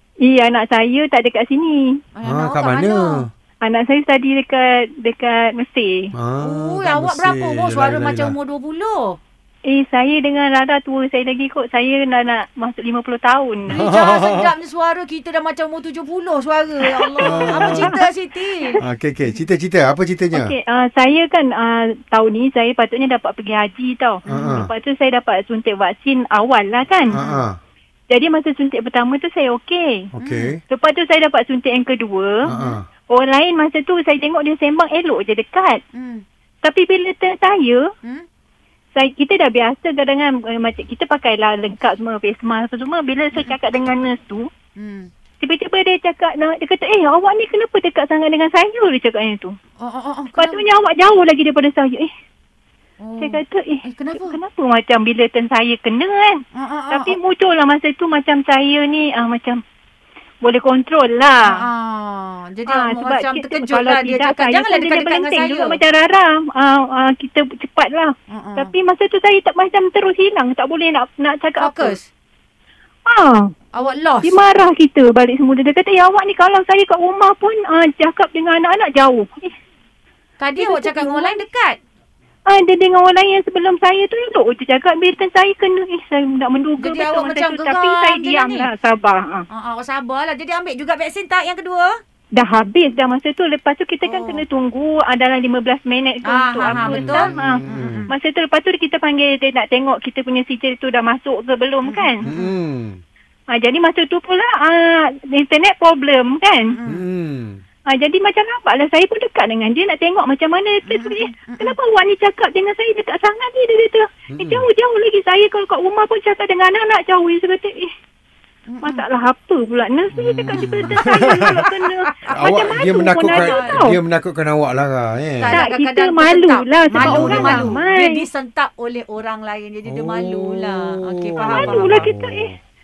Iya, Eh, anak saya tak ada kat sini. ha, Anak-anak Kat awak mana Anak saya study dekat dekat Mesir. ha, Oh, kat awak Mesir. berapa umur? Yelah, Suara yelah, macam yelah. umur 20. Eh, saya dengan Rara tua saya lagi kot. Saya dah nak masuk 50 tahun. Rijal sedapnya suara kita dah macam umur 70 suara. Ya Allah. Apa cerita Siti? Ah, Okey okey Cerita-cerita Apa ceritanya Okey, uh, saya kan uh, tahun ni saya patutnya dapat pergi haji tau. Ha-ha. Lepas tu saya dapat suntik vaksin awal lah kan. Ha ah. Jadi masa suntik pertama tu saya okey. Okey Lepas tu saya dapat suntik yang kedua. Ha ah. Orang lain masa tu saya tengok dia sembang elok je dekat. Hmm. Tapi bila turn saya, Hmm? saya kita dah biasa kadang-kadang eh, macam kita pakailah lengkap semua face mask apa semua. Bila saya cakap dengan nurse tu, Hmm. tiba-tiba dia cakap nak- dia kata, "Eh, awak ni kenapa dekat sangat dengan saya?" dia cakap macam tu. Oh, oh, oh, oh. Patutnya awak jauh lagi daripada saya. Eh, oh. saya kata, "Eh, Eh, kenapa? Kenapa macam bila turn saya kena kan?" Ah, ah, ah, Tapi muncullah masa tu macam saya ni ah, macam boleh kontrol lah. ah, ah. Jadi ah, Ah, sebab macam kita- terkejut kalau lah dia tidak, cakap. saya Janganlah pun dekat dekat dengan belenceng saya. Juga macam Rara. Uh, uh, kita cepat lah. Ah, ah. Tapi masa tu saya tak macam terus hilang. Tak boleh nak nak cakap Fokus. apa. Ah, Awak lost. dia marah kita balik semula. Dia kata, ya awak ni kalau saya kat rumah pun uh, cakap dengan anak-anak jauh. Eh, Tadi Dia awak tu cakap dia orang lain dekat. ah, dia dengan orang lain yang sebelum saya tu duduk je cakap. Bila saya kena, eh saya nak menduga Jadi awak masa macam tu. Tapi geram saya je diam ni. lah, sabar. Ah. Ah, ah, awak sabarlah. Jadi ambil juga vaksin tak yang kedua? Dah habis dah masa tu. Lepas tu kita kan Oh. kena tunggu ah, dalam 15 minit tu Ah, untuk ha, ha, apa betul. entah, ah. Hmm. Masa tu lepas tu kita panggil dia nak tengok kita punya sijil tu dah masuk ke belum kan. Hmm. Ha, jadi masa tu pula ah, internet problem kan. Hmm. Ha, jadi macam nampak lah saya pun dekat dengan dia nak tengok macam mana. Hmm. Dia tu, eh, kenapa awak ni cakap dengan saya dekat sangat ni dia kata. Eh, Hmm. jauh-jauh lagi saya kalau kat rumah pun cakap dengan anak-anak jauh. Dia kata eh Hmm. masalah apa pula nurse ni cakap daripada saya kalau kena. Awak dia malu pun menakutkan ada tau. dia menakutkan awak lah kan, eh. Tak, kadang-kadang kita tu malu tetap- lah sebab Malu, orang malu. ramai. Dia disentap oleh orang lain. Jadi Oh. dia malu lah. Okey, faham. Malu faham, lah faham. kita eh.